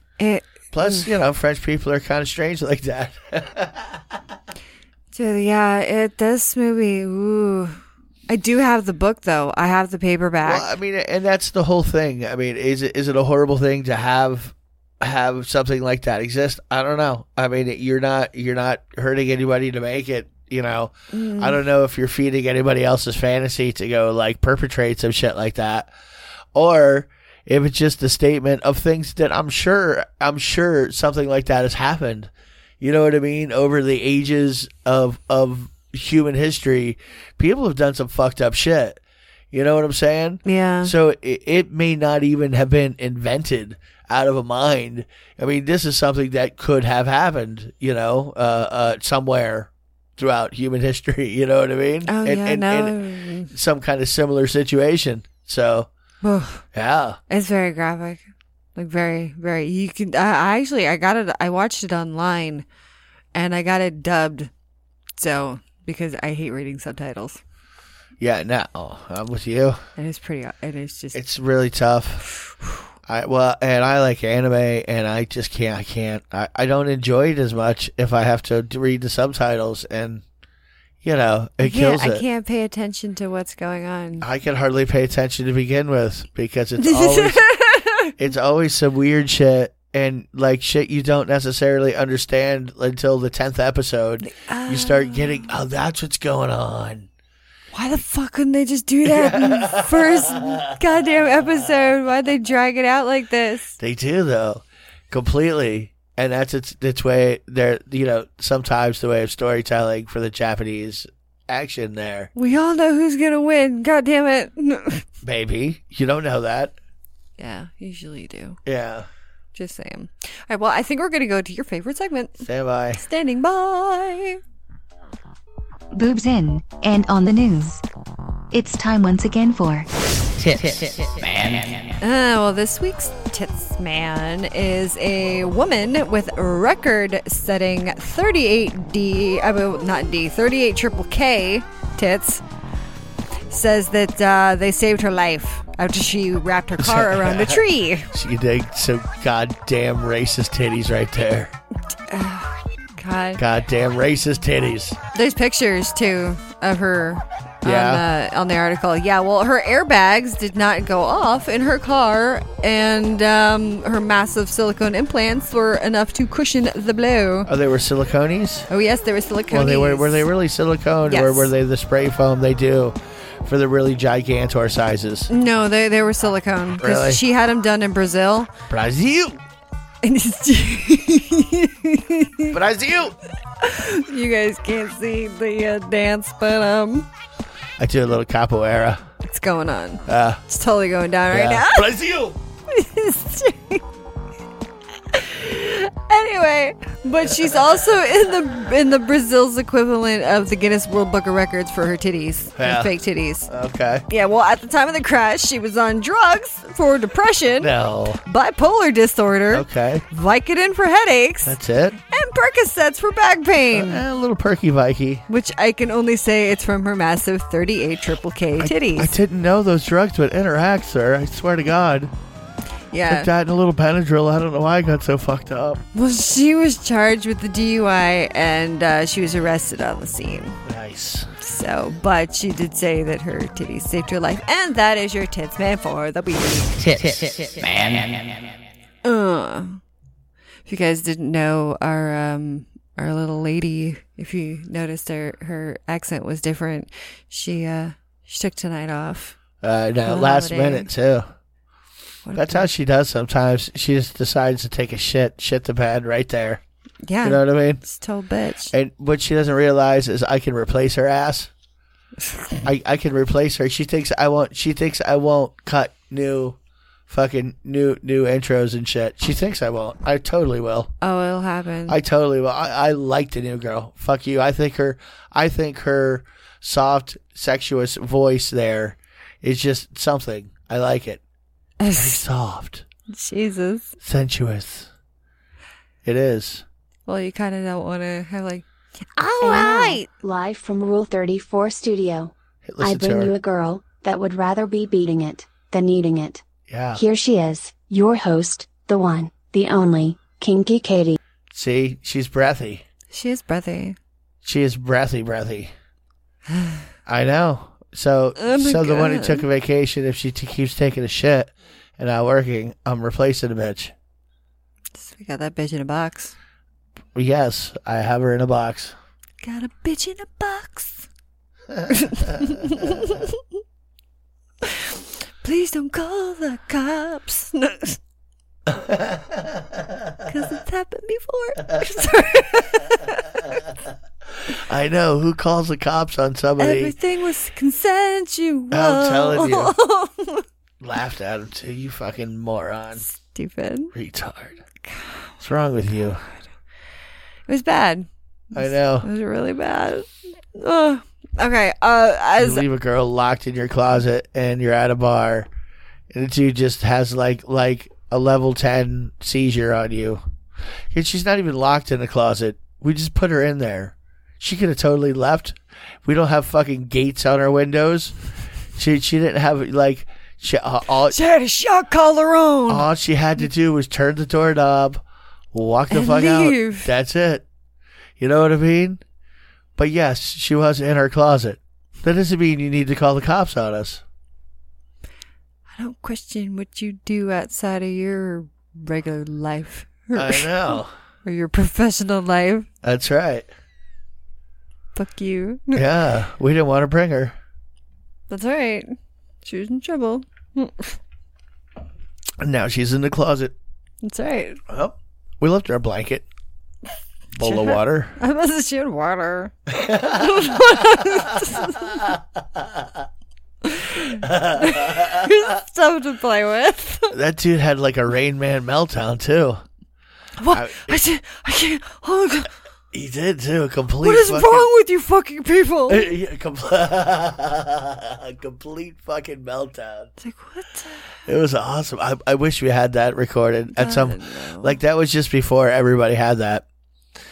It- Mm. Plus, you know, French people are kind of strange like that. Dude, yeah, it this movie. Ooh, I do have the book though. I have the paperback. Well, I mean, and that's the whole thing. I mean, is it is it a horrible thing to have have something like that exist? I don't know. I mean, you're not you're not hurting anybody to make it. You know, Mm. I don't know if you're feeding anybody else's fantasy to go like perpetrate some shit like that, or if it's just a statement of things that I'm sure I'm sure something like that has happened. You know what I mean? Over the ages of of human history, people have done some fucked up shit. You know what I'm saying? Yeah. So it, it may not even have been invented out of a mind. I mean, this is something that could have happened, you know, uh, uh, somewhere throughout human history. You know what I mean? oh And- yeah, and- no, and some kind of similar situation. So, Ugh. yeah. it's very graphic, like very, very. You can. I, I actually, I got it. I watched it online, and I got it dubbed. So because I hate reading subtitles, Yeah, no, I'm with you. and it's pretty. It is just. It's really tough. I well, and I like anime, and I just can't. I can't. I, I don't enjoy it as much if I have to d- read the subtitles, and you know, I it can't- kills I it. can't pay attention to what's going on. I can hardly pay attention to begin with because it's always it's always some weird shit and like shit you don't necessarily understand until the tenth episode. You start getting oh that's what's going on. Why the fuck couldn't they just do that in the first goddamn episode? Why'd they drag it out like this? They do though, completely, and that's its its way. There, you know, sometimes the way of storytelling for the Japanese action there. We all know who's gonna win. God damn it. Maybe you don't know that. yeah, usually you do. Yeah, Just saying. All right, well, I think we're gonna go to your favorite segment. stand by. Standing by. Boobs in, and on the news. It's time once again for Uh, well, this week's Tits Man is a woman with record setting 38D, I mean, not D, 38 triple K tits, says that uh, they saved her life after she wrapped her car around a tree. She did some goddamn racist titties right there. God. Goddamn racist titties. There's pictures too of her. Yeah. On, the, um, uh, on the article. Yeah, well, her airbags did not go off in her car, and um, her massive silicone implants were enough to cushion the blow. Oh, they were silicones. Oh yes, there was silicone. Well, they were. Were they really silicone, or Yes. were they the spray foam they do for the really gigantor sizes? No, they they were silicone. 'cause Really? She had them done in Brazil. Brazil, And it's- Brazil. you guys can't see the uh, dance, but um, I do a little capoeira. it's going on. Uh, It's totally going down right yeah. now. Brazil. anyway, but she's also in the in the Brazil's equivalent of the Guinness World Book of Records for her titties, her Yeah. fake titties. Okay. Yeah, well, at the time of the crash, she was on drugs for depression, No. bipolar disorder, Okay. Vicodin for headaches, That's it. and Percocets for back pain. Eh, a little perky Vikey. which I can only say it's from her massive 38 triple K titties. I didn't know those drugs would interact, sir. I swear to God. yeah. Took that and a little Benadryl. I don't know why I got so fucked up. Well, she was charged with the DUI and uh, she was arrested on the scene. Nice. So, but she did say that her titties saved her life. And that is your tits man for the week. Uh, if you guys didn't know, our um, our little lady, if you noticed her her accent was different, she uh she took tonight off. Uh, the no, last holiday. minute too. What a That's how she does sometimes. She just decides to take a shit, shit the bed right there. Yeah. You know what I mean? Just told bitch. And what she doesn't realize is I can replace her ass. I, I can replace her. She thinks I won't. She thinks I won't cut new fucking new new intros and shit. She thinks I will. I totally will. Oh, it'll happen. I totally will. I, I like the new girl. Fuck you. I think her. I think her soft, sexuous voice there is just something. I like it. Very soft, Jesus. sensuous. It is. Well, you kind of don't want to have like. All And now, right. live from Rule 34 Studio. listen I to bring her. you a girl that would rather be beating it than eating it. Yeah. Here she is, your host, the one, the only, Kinky Katie. See, she's breathy. She is breathy. She is breathy, breathy. I know. So, Oh my so the one who God. took a vacation, if she t- keeps taking a shit and not working, I'm replacing the bitch. We got that bitch in a box. Yes, I have her in a box. Got a bitch in a box. Please don't call the cops. No. Because it's happened before. I know who calls the cops on somebody. Everything was consensual. I'm telling you. Laughed at him too. You fucking moron, Stupid. It retard. What's wrong with you? was bad. I know. It was really bad. Ugh. Okay. Uh, You as leave a girl locked in your closet and you're at a bar and the dude just has like like a level 10 seizure on you and she's not even locked in the closet we just put her in there she could have totally left we don't have fucking gates on our windows she she didn't have like she, uh, all, she had a shock collar on. all she had to do was turn the doorknob walk the And fuck leave. out that's it you know what i mean but yes she was in her closet that doesn't mean you need to call the cops on us I don't question what you do outside of your regular life. I know. or your professional life. That's right. Fuck you. Yeah, we didn't want to bring her. That's all right. She was in trouble. And now she's in the closet. That's all right. Oh, we left her a blanket, bowl of water. I must have shared water. Stuff to play with. That dude had like a Rain Man meltdown too. What? I, said, I can't. Oh, my God. He did too. Complete. What is fucking- wrong with you fucking people? Uh, yeah, com- complete fucking meltdown. It's like, what? the- It was awesome. I, I wish we had that recorded at some, like that was just before everybody had that.